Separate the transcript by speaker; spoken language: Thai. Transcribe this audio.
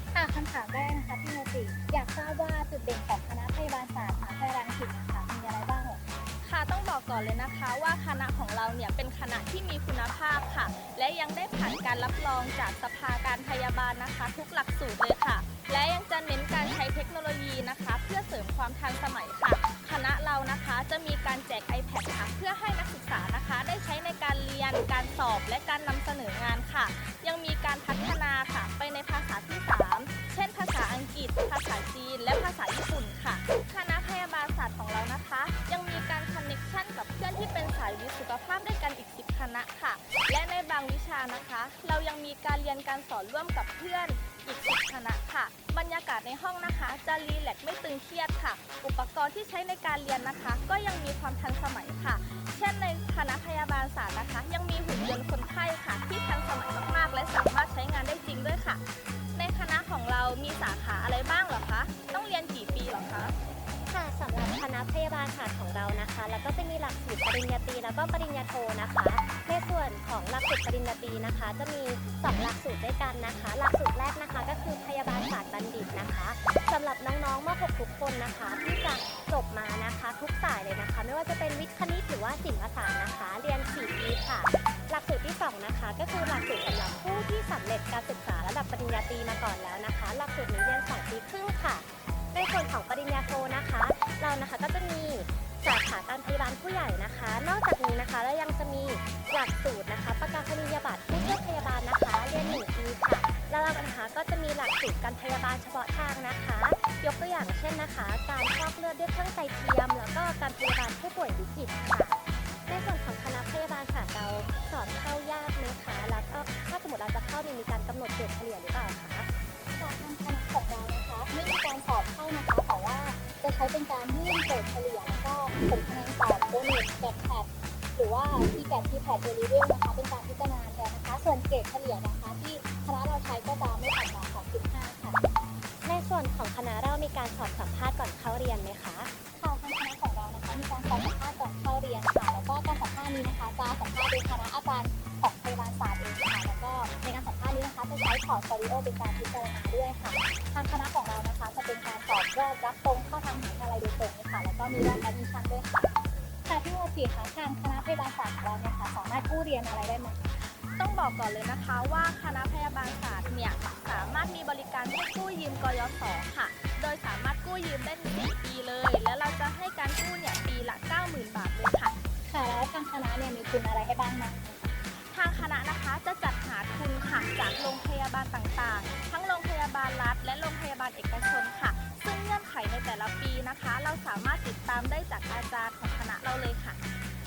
Speaker 1: ค่ะคำถามแรกนะคะพี่โมจิอยากทราบว่าจุดเด่นของคณะพยาบาลศาสตร์มหาวิทยาลัยรังสิตนะคะมีอะไรบ้างเหรอคะ
Speaker 2: ค่ะต้องบอกก่อนเลยนะคะว่าคณะของเราเนี่ยเป็นคณะที่มีคุณภาพค่ะ และยังได้ผ่านการรับรองจากสภาการพยาบาลนะคะ ทุกหลักสูตรเลยค่ะ และยังจะเน้นการใช้เทคโนโลยีนะคะ เพื่อเสริมความทันส การเรียนการสอบและการนำเสนองานค่ะ ยังมีการพัฒนาค่ะ ไปในภาษาที่ 3 เช่น ภาษาอังกฤษ ภาษาจีน และภาษาญี่ปุ่นค่ะ คณะพยาบาลศาสตร์ของเรานะคะ ยังมีการคอนเนคชั่นกับเพื่อนที่เป็นสายวิทย์สุขภาพด้วยกันอีก 10 คณะค่ะ และในบางวิชานะคะ เรายังมีการเรียนการสอนร่วมกับเพื่อน อีก10คณะค่ะ บรรยากาศในห้องนะคะ จะรีแลกซ์ไม่ตึงเครียดค่ะ อุปกรณ์ที่ใช้ในการเรียนนะคะ ก็ยังมีความทันสมัยค่ะ เช่นในคณะพยาบาลศาสตร์นะคะ ยังมีหุ่นยนต์คนไข้ค่ะ ที่ทันสมัยมากๆ และสามารถใช้งานได้จริงด้วยค่ะ ในคณะของเรามีสาขาอะไรบ้างเหรอคะ ต้องเรียนกี่ปีเหรอคะ
Speaker 3: ค่ะสำหรับคณะพยาบาลศาสตร์ของเรานะคะ แล้วก็จะมีหลักสูตรปริญญา แล้วก็ปริญญาโทนะคะ ในส่วนของหลักสูตรปริญญาตรีนะคะ จะมี 2 หลักสูตรด้วยกันนะคะ หลักสูตรแรกนะคะก็คือพยาบาลศาสตร์บัณฑิตนะคะสำหรับน้องๆม .6 ทุกคนนะคะ ที่จะจบมานะคะ ทุกสายเลยนะคะ ไม่ว่าจะเป็นวิทย์คณิตหรือว่าศิลปศาสตร์นะคะ เรียน4ปีค่ะ หลักสูตรที่สองนะคะ ก็คือหลักสูตรสำหรับผู้ที่สำเร็จการศึกษาระดับปริญญาตรีมาก่อนแล้วนะคะ หลักสูตรนี้เรียนสองปีครึ่งค่ะในส่วนของปริญญาโทนะคะ เรานะคะก็จะมีสาขาการพยาบาลผู้ใหญ่ นอกจากนี้นะคะแล้วยังจะมีหลักสูตรนะคะ ประกาศนียบัตรผู้ช่วยพยาบาลนะคะเรียนหนึ่งปีค่ะแล้วเรานะคะก็จะมีหลักสูตรการพยาบาลเฉพาะทางนะคะ ยกตัวอย่างเช่นนะคะ การฟอกเลือดด้วยเครื่องไตเทียม แล้วก็การพยาบาลผู้ป่วยวิกฤตค่ะในส่วนของคณะพยาบาลศาสตร์เราสอบเข้ายากไหมคะแล้วก็ถ้าสมมติเราจะเข้าเนี่ยมีการกำหนดเกรดเฉลี่ยหรือเปล่าคะ
Speaker 1: จากทางคณะของเรานะคะไม่มีการสอบเข้านะคะ จะใช้เป็นการยื่นเกรดเฉลี่ยแล้วก็ผลคะแนนสอบโบนัสแกดแพดหรือว่าที่แกดที่แพดเดลิเวลนะคะเป็นการพิจารณาแทนนะคะ ส่วนเกรดเฉลี่ยนะคะที่คณะเราใช้ก็จะไม่ต่ำกว่า2.5ค่ะ
Speaker 3: ในส่วนของคณะเรามีการสอบสัมภาษณ์ก่อนเข้าเรียนไหมคะ
Speaker 1: ค่ะทางคณะของเรานะคะมีการสอบสัมภาษณ์ก่อนเข้าเรียนค่ะ แล้วก็การสัมภาษณ์นี้นะคะจะสัมภาษณ์โดยคณะอาจารย์ของพยาบาลศาสตร์เองค่ะแล้วก็ในการสัมภาษณ์นี้นะคะจะใช้พอร์ตโฟลิโอเป็นการพิจารณาด้วยค่ะ ทางคณะของเรานะคะจะเป็นการสอบรอบรับตรง วก็มีรอบแอดมิชชั่นด้วยค่ะค่ะที่โมจิค่ะทางคณะพยาบาลศาสตร์ของเราเนี่ยค่ะสามารถกู้เรียนอะไรได้ไหม
Speaker 2: ต้องบอกก่อนเลยนะคะว่าคณะพยาบาลศาสตร์เนี่ยสามารถมีบริการให้กู้ยืมกยศค่ะ โดยสามารถกู้ยืมได้ถึง4ปีเลย และเราจะให้การกู้เนี่ยปีละ 90,000 บาทเลยค่ะ
Speaker 1: ค่ะแล้วทางคณะเนี่ยมีทุนอะไรให้บ้างไหม
Speaker 2: ทางคณะนะคะจะจัดหาทุนค่ะจากโรงพยาบาลต่างๆ ทั้งโรงพยาบาลรัฐ และโรงพยาบาลเอกชนค่ะ ซึ่งเงื่อนไขในแต่ละปีนะคะ เราสามารถติดตามได้จากอาจารย์ของคณะเราเลยค่ะ